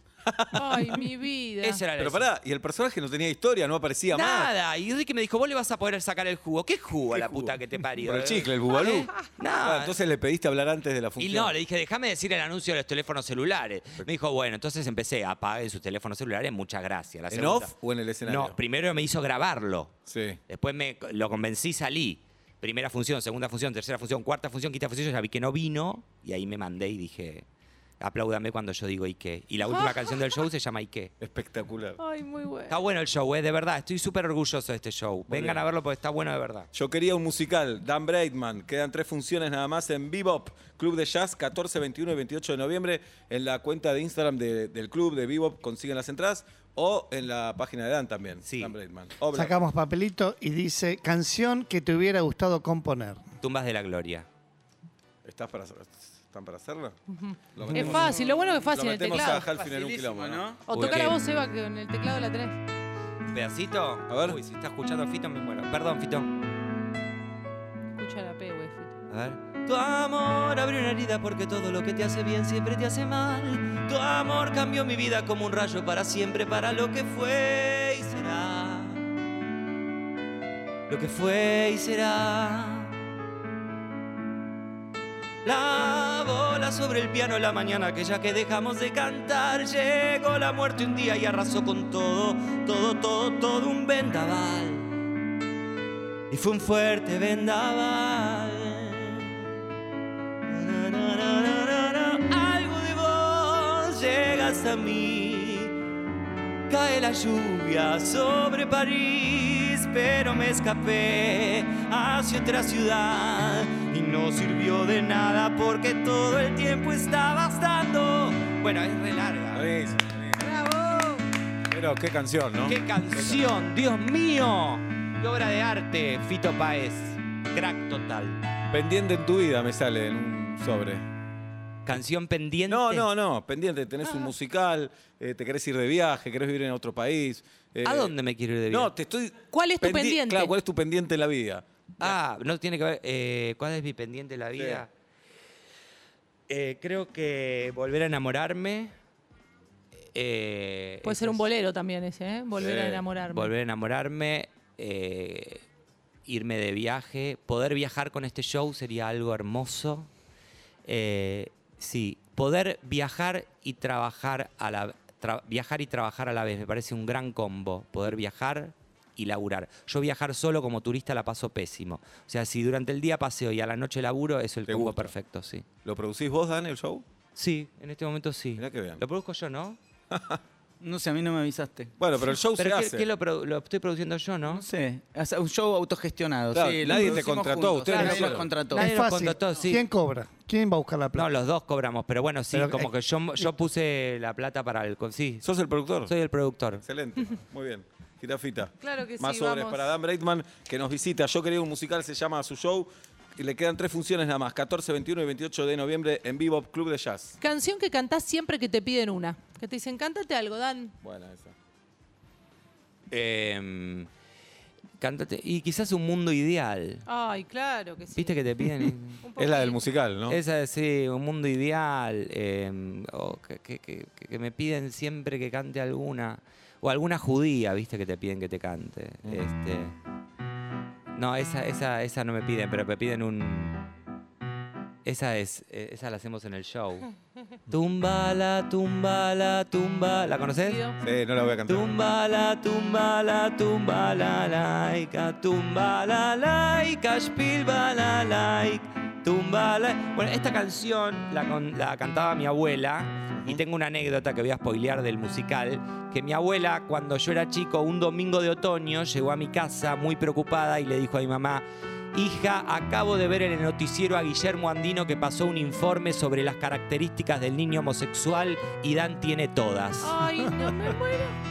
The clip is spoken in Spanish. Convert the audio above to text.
Ay, mi vida. Esa era la Pero escena. pará, y el personaje no tenía historia, no aparecía más. Nada. Y Ricky me dijo, vos le vas a poder sacar el jugo. ¿Qué jugo ¿Qué la jugo? puta que te parió? Por el chicle, el bubalú. ¿Eh? Ah, Nada. entonces le pediste hablar antes de la y función. no, le dije, déjame decir el anuncio de los teléfonos celulares. Me dijo, bueno, entonces empecé, apaguen sus teléfonos celulares, muchas gracias. La ¿En segunda- off o en el escenario? No, primero me hizo grabarlo. Sí. Después me lo convencí, salí. Primera función, segunda función, tercera función, cuarta función, quinta función, yo ya vi que no vino y ahí me mandé y dije, apláudame cuando yo digo ¿y qué? Y la última canción del show se llama ¿y qué? Espectacular. Ay, muy bueno. Está bueno el show, ¿eh? de verdad. Estoy súper orgulloso de este show. Vengan bien. a verlo porque está bueno de verdad. Yo quería un musical, Dan Braidman. Quedan tres funciones nada más en Bebop, Club de Jazz, 14, 21 y 28 de noviembre. En la cuenta de Instagram de- del club de Bebop consiguen las entradas o en la página de Dan también. Sí. Dan Braidman. Obra. Sacamos papelito y dice canción que te hubiera gustado componer. Tumbas de la Gloria. ¿Estás para, ¿Están para hacerla? Lo Es metemos- fácil, lo bueno es que es Lo fácil en el metemos a teclado. Halfin en un quilombo, ¿no? O toca la voz, Eva, que en el teclado la tenés. ¿Pedacito? A ver. Uy, si está escuchando Fito me muero. Perdón, Fito. Escucha la P, güey. A ver. Tu amor abrió una herida porque todo lo que te hace bien siempre te hace mal. Tu amor cambió mi vida como un rayo para siempre, para lo que fue y será. Lo que fue y será. La bola sobre el piano la mañana que ya que dejamos de cantar llegó la muerte un día y arrasó con todo, todo, todo, todo un vendaval. Y fue un fuerte vendaval. Na, na, na, na, na, na. Algo de vos llegas a mí. Cae la lluvia sobre París, pero me escapé hacia otra ciudad y no sirvió de nada porque todo el tiempo estaba estando. Bueno, es re larga. Buenísimo, buenísimo. ¡Bravo! Pero qué canción, ¿no? ¡Qué canción! ¡Dios mío! ¡Qué obra de arte! Fito Paez. Crack total. Pendiente en tu vida me sale en un sobre. ¿Canción pendiente? No, no, no, pendiente. Tenés un musical, eh, te querés ir de viaje, querés vivir en otro país. eh, ¿A dónde me quiero ir de viaje? No, te estoy. ¿Cuál es tu pendi- pendiente? Claro, ¿cuál es tu pendiente en la vida? Ah, no tiene que ver. eh, ¿Cuál es mi pendiente de la vida? Eh, creo que volver a enamorarme. eh, Puede eso ser un es. bolero también ese, ¿eh? Volver Sí. a enamorarme. Volver a enamorarme. eh, irme de viaje. Poder viajar con este show sería algo hermoso. Eh, sí, poder viajar y trabajar a la tra- viajar y trabajar a la vez me parece un gran combo. Poder viajar y laburar. Yo viajar solo como turista la paso pésimo. O sea, si durante el día paseo y a la noche laburo es el Te combo gusta. perfecto, sí. ¿Lo producís vos, Dan, el show? Sí, en este momento sí. Mirá qué bien. Lo produzco yo, ¿no? No sé, a mí no me avisaste. Bueno, pero el show Pero se ¿qué- hace. qué lo, produ- lo estoy produciendo yo, ¿no? No sé. o sea, Un show autogestionado. Claro, sí, lo nadie te producimos contrató, juntos, ustedes nadie lo nos hicieron. contrató. Nadie es nos fácil. contrató, sí. ¿Quién cobra? ¿Quién va a buscar la No, plata? los dos cobramos, pero bueno, sí, Pero, como eh, que yo, yo puse la plata para el... con- Sí, ¿Sos el productor? soy el productor. Excelente. Muy bien. Girafita. Claro que sí, Más sobres vamos. para Dan Breitman, que nos visita. Yo quería un musical, se llama su show. Y le quedan tres funciones nada más: 14, 21 y 28 de noviembre en Vivo Club de Jazz. Canción que cantás siempre que te piden una. Que te dicen, cántate algo, Dan. Buena esa. Eh, cántate. Y quizás un mundo ideal. Ay, claro que sí. Viste que te piden. Un Es la del poquito. musical, ¿no? Esa es, sí, un mundo ideal. eh, o que, que- que- que me piden siempre que cante alguna. O alguna judía, viste, que te piden que te cante. Este. No, esa, esa, esa no me piden, pero me piden un. Esa es, eh, esa la hacemos en el show. Tumbala, tumbala, tumba. ¿La conoces? Sí, no la voy a cantar. Tumbala, tumbala, tumbala, laica, tumbala, laica, spilbala, laica, tumba la... Bueno, esta canción la, con- la cantaba mi abuela y tengo una anécdota que voy a spoilear del musical, que mi abuela cuando yo era chico, un domingo de otoño, llegó a mi casa muy preocupada y le dijo a mi mamá, hija, acabo de ver en el noticiero a Guillermo Andino que pasó un informe sobre las características del niño homosexual y Dan tiene todas. Ay, no me muero.